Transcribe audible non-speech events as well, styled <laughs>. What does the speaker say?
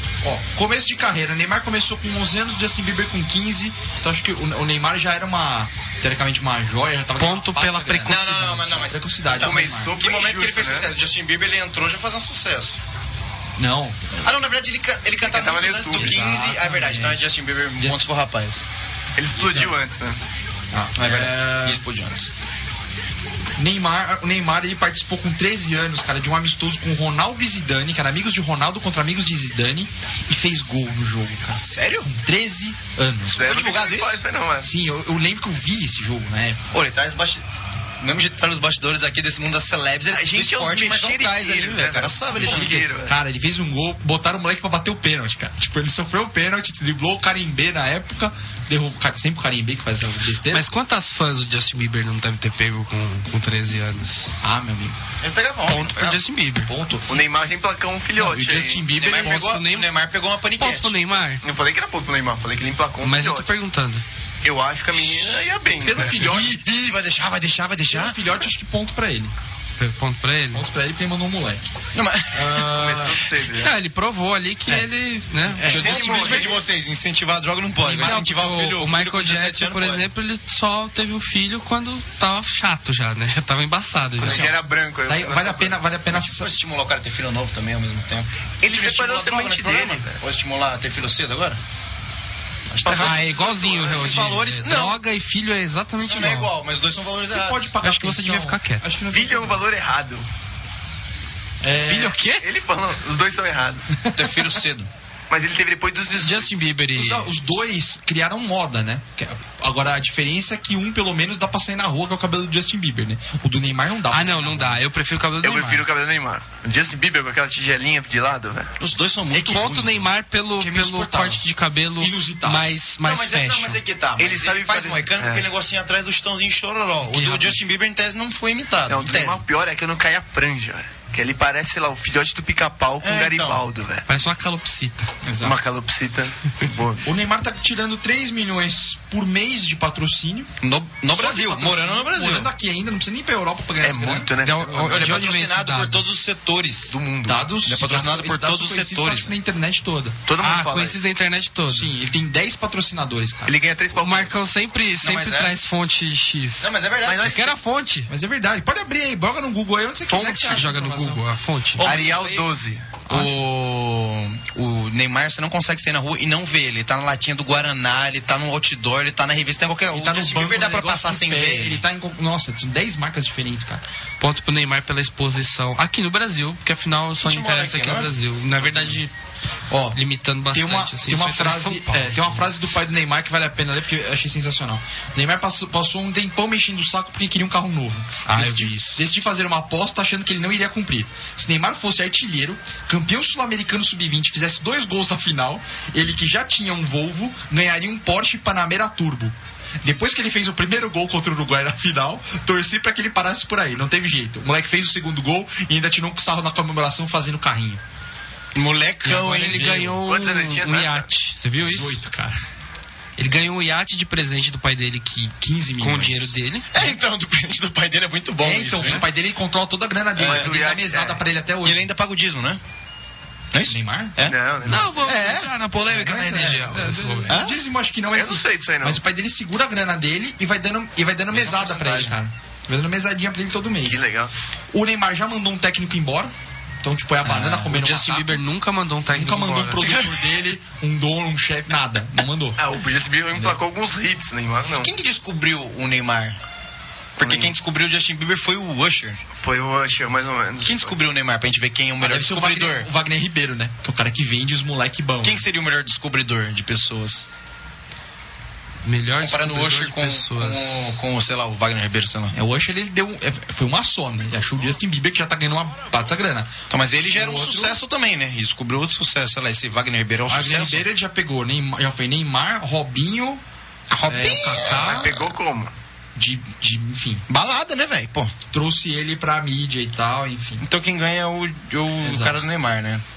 Ó, começo de carreira. Neymar começou com 11 anos, Justin Bieber com 15. Então acho que o o Neymar já era uma, teoricamente, uma joia. Já tava Ponto pela precocidade. precocidade. Não, não, não, mas não, mas- Precocidade. do Começou Que foi momento que ele injusto, fez né? sucesso? Justin Bieber, ele entrou já fazendo sucesso. Neymar. Não. Ah, não, na verdade ele, can- ele cantava cantava muito no antes do YouTube. 15. Ah, é verdade, então é Justin Bieber, pontos pro rapaz. Ele explodiu antes, né? Ah, É verdade. E explodiu antes. Neymar, o Neymar ele participou com 13 anos, cara, de um amistoso com Ronaldo e Zidane, cara, amigos de Ronaldo contra amigos de Zidane, e fez gol no jogo, cara. Sério? Com 13 anos. Foi divulgado isso? Foi não, é. Sim, eu, eu lembro que eu vi esse jogo na época. Pô, ele traz basti... do mesmo jeito que traz os bastidores aqui desse mundo das celebs, ele A gente do é os esporte, mas não traz ali, mexeriqueiros, velho. né, O cara velho? sabe, ele Pô, sabe. Dinheiro, é. Cara, ele fez um gol, botaram o moleque pra bater o pênalti, cara. Tipo, ele sofreu o pênalti, driblou o Carimbê na época, derrubou cara, sempre o Carimbê que faz essas besteiras. Mas quantas fãs o Justin Bieber não deve ter pego com, com 13 anos? Ah, meu amigo. Ele pegava ontem. Ponto pro Justin Bieber. Ponto. O Neymar tem placão um Não, e o filhote. aí. Justin O Bieber. Neymar, pegou, pro Neymar. o Neymar pegou uma Ponto pro paniquete. Neymar. Não falei que era pouco pro Neymar, falei que ele emplacou um Mas eu tô filhote. perguntando. Eu acho que a menina ia bem. Pelo né? filhote, Ih, vai deixar, vai deixar, vai pelo deixar. filhote, acho que ponto pra ele. Ponto pra ele. Ponto pra ele porque ele mandou um moleque. Não, mas... Começou cedo. né? Ah, ele provou ali que É. ele, né? Eu se ele disse simplesmente morrer- vocês, incentivar a droga não pode, mas Não, incentivar o filho... o filho com Michael 17 Jackson, anos é. por pode. exemplo, ele só teve o filho quando tava chato já, né? Já tava embaçado. Acho Já. que era branco. tá eu- Daí, vale a pena, vale a pena. Tipo, estimular o cara a ter filho novo também ao mesmo tempo. Ele Tipo, separou estimular a droga semente nesse programa? dele, velho. Ou estimular a ter filho cedo agora? tá- Ah, é igualzinho, Esses Realdinho. valores- não. Droga e filho é exatamente Isso não é igual, mas os dois são valores Você errados. pode pagar Acho que você pensão. devia ficar quieto. Acho que não Filho é um valor errado. Filho é o quê? Ele falou, os dois são errados. Ter filho cedo. Mas ele teve depois dos 18. Justin Bieber e... Os, os dois criaram moda, né? Que- Agora, a diferença é que um, pelo menos, dá pra sair na rua, que é o cabelo do Justin Bieber, né? O do Neymar não dá pra Ah, sair não, na não rua. dá. Eu prefiro o cabelo do Eu Neymar. prefiro o cabelo do Neymar. O Justin Bieber com aquela tigelinha de lado, velho. Os dois são É muito que conta o Neymar pelo, Que é meio pelo insuportável. corte de cabelo Inusitado. mais, mais não, mas É, não, fashion. mas é que tá. Mas Ele ele, sabe faz fazer- moicano com é. aquele negocinho atrás do chitãozinho chororó. O do Justin Bieber, em tese, não foi imitado. Não, em o tese. mal pior é que eu não caí a franja, velho. Que ele parece, sei lá, o filhote do pica-pau com É, Garibaldo, velho. Parece uma calopsita. Uma calopsita. Boa. O Neymar tá tirando 3 milhões por mês de patrocínio. No, no Só de Brasil, patrocínio, morando no Brasil. Morando aqui ainda, não precisa nem ir pra Europa pra ganhar É essa grana. muito, né? Então, Olha, de é onde vem esse patrocinado por dado? todos os setores do mundo. Dados, Ele é patrocinado esse por dado todos os foi esse setores. dado na internet toda. Todo mundo Ah, fala. isso. conhecido na internet toda. Sim, ele tem 10 patrocinadores, cara. Ele ganha três pau. O Marcão sempre, sempre mas é. traz fonte X. Não, mas é verdade. Você quer a fonte. Mas é verdade. Pode abrir aí, joga no Google aí onde você quiser. que Fonte você acha joga no informação. Google, a fonte. Ô, mas Arial isso aí- 12. O, o Neymar, você não consegue sair na rua e não ver ele. Ele tá na latinha do Guaraná, ele tá no outdoor, ele tá na revista, tem qualquer. Ele o tá no Justin banco, Bieber dá pra negócio passar do sem pé, ver Ele ele. tá em... co- Nossa, são 10 marcas diferentes, cara. Ponto pro Neymar pela exposição aqui no Brasil, porque afinal só A gente interessa mora aqui, aqui no né? Brasil. Na verdade, Ó, limitando tem bastante. uma, assim, tem, uma só interessa frase, São Paulo. é, tem uma frase do pai do Neymar que vale a pena ler, porque eu achei sensacional. O Neymar passou, passou um tempão mexendo o saco porque queria um carro novo. Ah, eu decidi, vi isso. decidi fazer uma aposta achando que ele não iria cumprir. Se Neymar fosse artilheiro, campeão sul-americano sub-20, fizesse dois gols na final, ele que já tinha um Volvo, ganharia um Porsche Panamera Turbo. Depois que ele fez o primeiro gol contra o Uruguai na final, torci pra que ele parasse por aí. Não teve jeito. O moleque fez o segundo gol e ainda tirou um sarro na comemoração fazendo carrinho. Molecão, Agora hein? ele é meu? ganhou um, Quantos anos ele tinha, um sabe? iate. Você viu isso? 18, cara. Ele ganhou um iate de presente do pai dele que 15 com o milhões. dinheiro dele. É, então, do presente do pai dele é muito bom. é, então, isso, o né? pai dele controla toda a grana dele. É, mas ele dá é. mesada pra ele até E hoje. ele ainda paga o dízimo, né? Não é isso? Neymar? É? Não, não. Não, vou entrar na polêmica da energia. É, dízimo acho que não, mas, Eu não sei disso aí, não. mas o pai dele segura a grana dele e vai dando, e vai dando mesada pra ele, cara. Vai dando mesadinha pra ele é- todo mês. Que legal. O Neymar já mandou um técnico embora. Então, tipo, é a banana comendo O Justin macaco. Bieber nunca mandou um técnico Nunca mandou um embora. produtor dele, um dono, um chefe, <laughs> nada. Não mandou. Ah, o Justin Bieber emplacou alguns hits, Neymar não. Quem que descobriu o Neymar? Porque Neymar. quem descobriu o Justin Bieber foi o Usher. Foi o Usher, mais ou menos. Quem descobriu o Neymar pra gente ver quem é o melhor Ah, Deve ser o descobridor? Wagner, o Wagner Ribeiro, né? Que é o cara que vende os moleque bão. Quem que seria o melhor descobridor de pessoas? Melhor Comparando descobridor o Usher de com, pessoas. com, com, sei lá, o Wagner Ribeiro, sei lá. É, o Usher, ele deu... é, foi uma só, né? Ele achou o Justin Bieber que já tá ganhando uma pata dessa grana. Então, mas ele já era um O outro- sucesso também, né? E descobriu outro sucesso. Sei lá, esse Wagner Ribeiro é um Wagner sucesso. Ribeiro ele já pegou, Neymar, já foi Neymar, Robinho, Robinho! é, Kaká, Mas pegou como? de, de, enfim, Balada, né, velho? Pô. trouxe ele pra mídia e tal, enfim. Então quem ganha é o, o Exato. cara do Neymar, né?